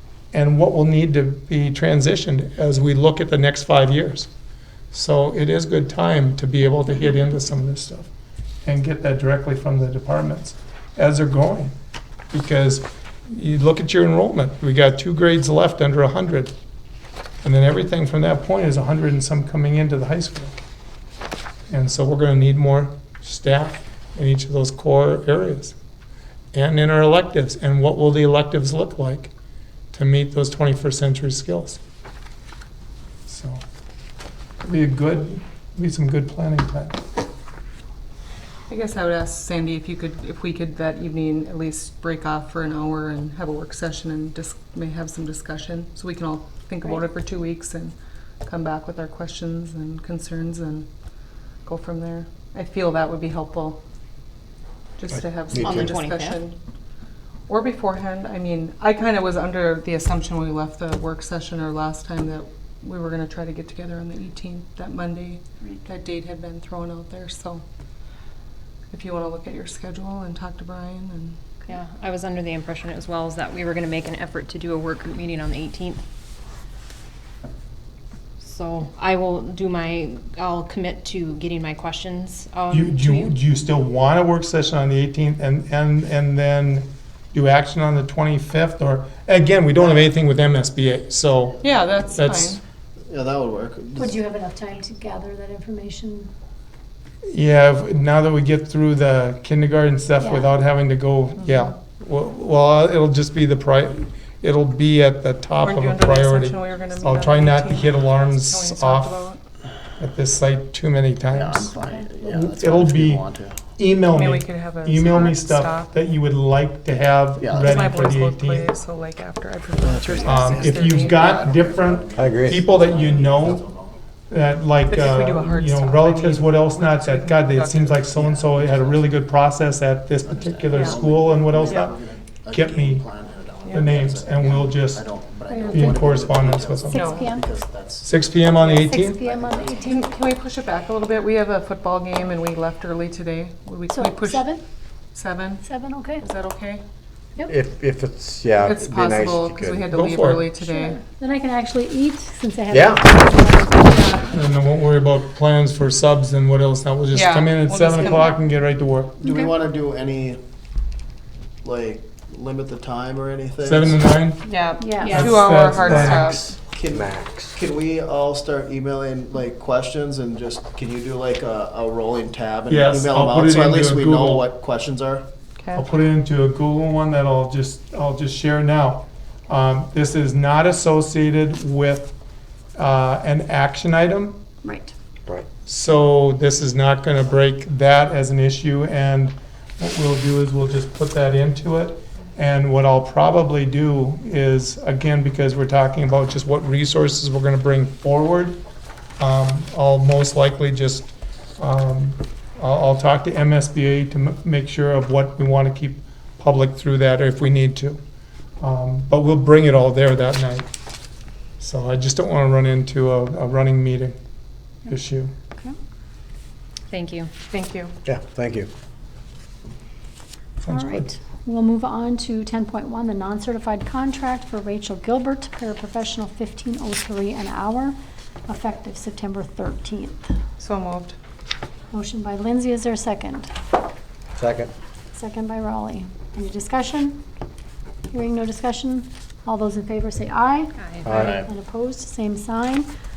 and what will need to be transitioned as we look at the next five years. So it is good time to be able to hit into some of this stuff and get that directly from the departments as they're going. Because you look at your enrollment, we got two grades left under 100. And then everything from that point is 100 and some coming into the high school. And so we're going to need more staff in each of those core areas. And in our electives, and what will the electives look like to meet those 21st century skills? So it'll be a good, be some good planning time. I guess I would ask Sandy if you could, if we could that evening at least break off for an hour and have a work session and just may have some discussion, so we can all think about it for two weeks and come back with our questions and concerns and go from there. I feel that would be helpful, just to have some On the discussion. 25th? Or beforehand, I mean, I kind of was under the assumption when we left the work session or last time that we were gonna try to get together on the 18th, that Monday. That date had been thrown out there, so if you want to look at your schedule and talk to Brian and. Yeah, I was under the impression as well as that we were gonna make an effort to do a work group meeting on the eighteenth. So I will do my, I'll commit to getting my questions, You, um, do to you, you. do you still want a work session on the 18th and, and, and then do action on the 25th? Or, again, we don't have anything with MSBA, so Yeah, that's That's- fine. Yeah, that would work. Would you have enough time to gather that information? yeah, if- now that we get through the kindergarten stuff Yeah. without having to Mm-hmm. go, yeah. Well- Well, it'll just be the pri, it'll be at the top Weren't of you a under the priority. assumption we were gonna meet I'll on try the not to 18th? hit alarms That's what we talked off. about. at this site too many Yeah, I'm times. fine. Yeah, that's It'll fine if you be- want to. Email Maybe me, we could have a. email me hard stuff stop. that you would like to have Yeah, Because that's My ready for boys the both 18th. play, so like after I prefer Thursday. Um, if 6:30. you've got different I agree. people that you know, that like, But if we do a uh, hard you know, stop, I relatives, mean, what else not, we that, can God, it talk seems to- like so-and-so had a really good process at this particular Yeah. school and what else Yeah. not, get me the names, and we'll just I don't, but I Yeah. don't be in want to correspondence with them. Six No. PM? because that's. Six PM on the Six eighteenth? PM on the Can, eighteenth? can we push it back a little bit? We have a football game and we left early today. Would we, can we So push? seven, Seven? seven, okay? Is that okay? If, if it's, yeah. It's it'd Uh, be nice if possible, you because we could. had to Go leave for it. early today. Sure. Then I can actually eat since I have. Yeah. And then won't worry about plans for subs and what else not, we'll just Yeah, come in at we'll just seven come- o'clock and get right to work. Do we Okay. want to do any, like, limit the time or anything? Seven to nine? Yeah. Yeah. Yeah. Two hour That's- hard stop. that's- Can, Max. can we all start emailing, like, questions and just, can you do like a, a rolling tab and email Yes, them I'll put out? it So at into least a we know Google. what questions are? I'll Okay. put it into a Google one that I'll just, I'll just share now. Um, This is not associated with uh, an action item, Right. Right. so this is not going to break that as an issue. And what we'll do is we'll just put that into it. And what I'll probably do is, again, because we're talking about just what resources we're going to bring forward, um, I'll most likely just, um, I'll, I'll talk to MSBA to m- make sure of what we want to keep public through that, or if we need to. Um, But we'll bring it all there that night. So I just don't want to run into a, a running meeting issue. Thank you. Thank you. Yeah, thank you. All Sounds good. right, we'll move on to ten point one, the non-certified contract for Rachel Gilbert, paraprofessional fifteen oh three an hour, effective September thirteenth. So moved. Motion by Lindsay, is there a second? Second. Second by Raleigh. Any discussion? Hearing no discussion, all those in favor say aye. Aye. Aye. And opposed, same sign.